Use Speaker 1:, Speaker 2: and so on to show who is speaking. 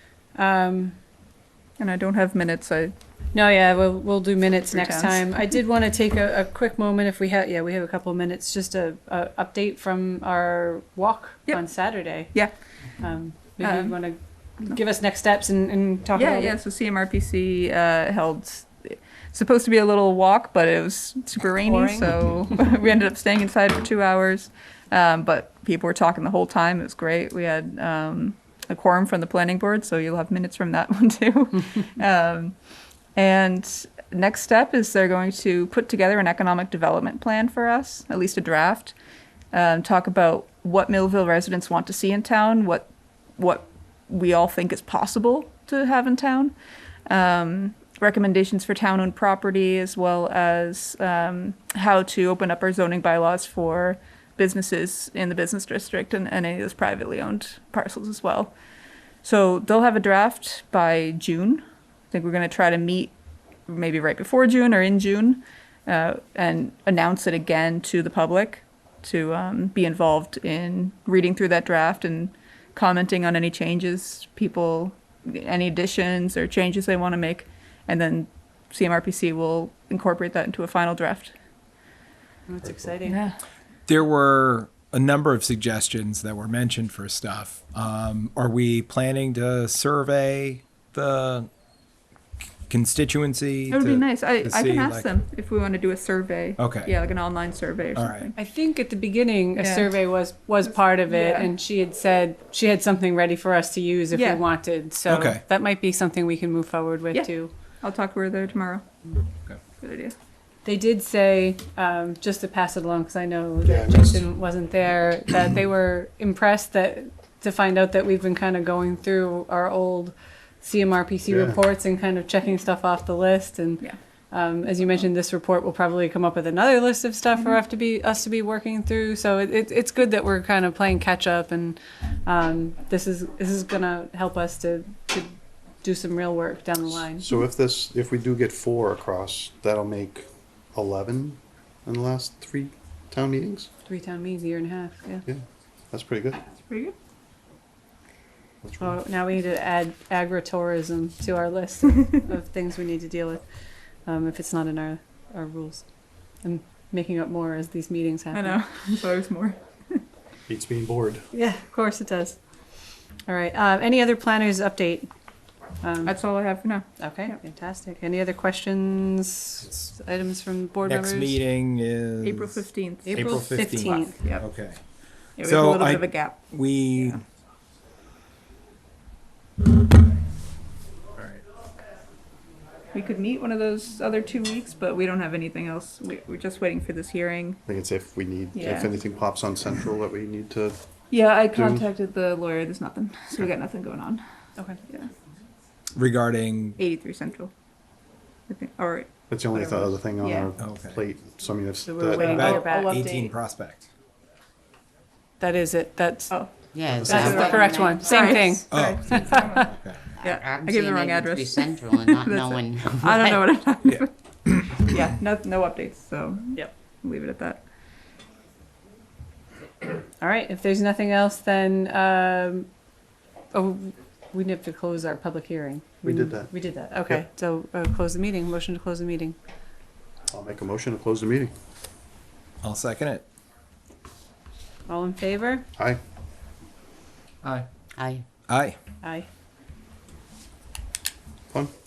Speaker 1: Um,
Speaker 2: And I don't have minutes, I,
Speaker 1: no, yeah, we'll, we'll do minutes
Speaker 2: Three
Speaker 1: next
Speaker 2: times.
Speaker 1: time. I did want to take a, a quick moment if we have, yeah, we have a couple of minutes, just a, a update from our walk
Speaker 2: Yep.
Speaker 1: on Saturday.
Speaker 2: Yeah.
Speaker 1: Um, maybe
Speaker 2: Um,
Speaker 1: you want to give us next steps and, and talk
Speaker 2: yeah,
Speaker 1: about
Speaker 2: yeah,
Speaker 1: it.
Speaker 2: so CMRPC uh, held, supposed to be a little walk, but it was super rainy,
Speaker 1: Pouring.
Speaker 2: so we ended up staying inside for two hours. Um, But people were talking the whole time, it was great. We had um, a quorum from the planning board, so you'll have minutes from that one too. Um, And next step is they're going to put together an economic development plan for us, at least a draft. Um, talk about what Millville residents want to see in town, what what we all think is possible to have in town. Um, recommendations for town-owned property, as well as um, how to open up our zoning bylaws for businesses in the business district and, and any of those privately owned parcels as well. So they'll have a draft by June. I think we're going to try to meet maybe right before June or in June uh, and announce it again to the public to um, be involved in reading through that draft and commenting on any changes people, any additions or changes they want to make. And then CMRPC will incorporate that into a final draft.
Speaker 1: Oh, That's exciting.
Speaker 2: Yeah.
Speaker 3: there were a number of suggestions that were mentioned for stuff. Um, are we planning to survey the constituency?
Speaker 2: That would be
Speaker 3: to-
Speaker 2: nice. I,
Speaker 3: to
Speaker 2: I can
Speaker 3: see,
Speaker 2: ask
Speaker 3: like-
Speaker 2: them if we want to do a survey.
Speaker 3: Okay.
Speaker 2: Yeah, like an online survey or
Speaker 3: All
Speaker 2: something.
Speaker 1: I think at the beginning, a
Speaker 2: Yeah.
Speaker 1: survey was, was part of it,
Speaker 2: Yeah.
Speaker 1: and she had said she had something ready for us to use if
Speaker 2: Yeah.
Speaker 1: we wanted. So
Speaker 3: Okay.
Speaker 1: that might be something we can move forward with
Speaker 2: Yeah.
Speaker 1: too.
Speaker 2: I'll talk to her there tomorrow.
Speaker 3: Okay.
Speaker 2: Good idea.
Speaker 1: They did say, um, just to pass it along, because I know
Speaker 4: Yeah,
Speaker 1: that
Speaker 4: just-
Speaker 1: Justin wasn't there, that they were impressed that to find out that we've been kind of going through our old CMRPC
Speaker 4: Yeah.
Speaker 1: reports and kind of checking stuff off the list. And
Speaker 2: Yeah.
Speaker 1: um, as you mentioned, this report will probably come up with another list of stuff for us to be us to be working through. So it, it, it's good that we're kind of playing catch up, and um, this is this is gonna help us to, to do some real work down the line.
Speaker 4: So if this, if we do get four across, that'll make eleven in the last three town meetings.
Speaker 1: Three town meetings, a year and a half. Yeah.
Speaker 4: Yeah, that's pretty good.
Speaker 2: That's pretty good.
Speaker 4: That's really-
Speaker 1: Oh, now we need to add agritourism to our list of of things we need to deal with, um, if it's not in our, our rules. I'm making up more as these meetings
Speaker 2: I
Speaker 1: happen.
Speaker 2: know. There's always more.
Speaker 4: Beats being bored.
Speaker 1: Yeah, of course it does. All right, uh, any other planners update? Um,
Speaker 2: That's all I have for now.
Speaker 1: okay, fantastic. Any other questions, items from board
Speaker 3: Next
Speaker 1: members?
Speaker 3: meeting is
Speaker 2: April 15th.
Speaker 1: April
Speaker 3: April 15th.
Speaker 2: Yep.
Speaker 3: Okay.
Speaker 2: Yeah, we have a
Speaker 3: So
Speaker 2: little
Speaker 3: I-
Speaker 2: bit of a gap.
Speaker 3: We.
Speaker 2: Yeah.
Speaker 3: All right.
Speaker 2: We could meet one of those other two weeks, but we don't have anything else. We, we're just waiting for this hearing.
Speaker 4: I think it's if we need,
Speaker 2: Yeah.
Speaker 4: if anything pops on central that we need to,
Speaker 2: Yeah, I
Speaker 4: Do-
Speaker 2: contacted the lawyer. There's nothing. So we got nothing going on.
Speaker 1: Okay,
Speaker 2: Yeah.
Speaker 3: Regarding
Speaker 2: 83 Central. I think. All right.
Speaker 4: that's the only th- other thing on
Speaker 2: Yeah.
Speaker 4: our
Speaker 3: Okay.
Speaker 4: plate. So I mean, if
Speaker 1: So we're waiting to
Speaker 4: that,
Speaker 3: I'll-
Speaker 1: hear back.
Speaker 5: I'll-
Speaker 3: eighteen
Speaker 5: Update.
Speaker 3: prospect.
Speaker 1: That is it, that's,
Speaker 2: Oh,
Speaker 5: Yeah,
Speaker 4: That's
Speaker 1: that's
Speaker 4: the
Speaker 1: the
Speaker 4: right
Speaker 1: correct one, same
Speaker 2: Sorry.
Speaker 1: thing.
Speaker 3: Oh,
Speaker 2: sorry.
Speaker 3: okay.
Speaker 2: yeah,
Speaker 5: I'm
Speaker 2: I gave the
Speaker 5: seeing
Speaker 2: wrong
Speaker 5: it would be
Speaker 2: address.
Speaker 5: Central and not
Speaker 2: That's it.
Speaker 5: knowing.
Speaker 2: I don't know what I'm talking
Speaker 3: Yeah.
Speaker 2: about. Yeah, no, no updates. So
Speaker 1: Yep.
Speaker 2: leave it at that.
Speaker 1: All right, if there's nothing else, then, um, oh, we need to close our public hearing.
Speaker 4: We did that.
Speaker 1: We did that, okay.
Speaker 4: Yep.
Speaker 1: So, uh, close the meeting, motion to close the meeting.
Speaker 4: I'll make a motion to close the meeting.
Speaker 3: I'll second it.
Speaker 1: All in favor?
Speaker 4: Aye.
Speaker 3: Aye.
Speaker 5: I.
Speaker 3: Aye.
Speaker 1: Aye.
Speaker 4: Fun.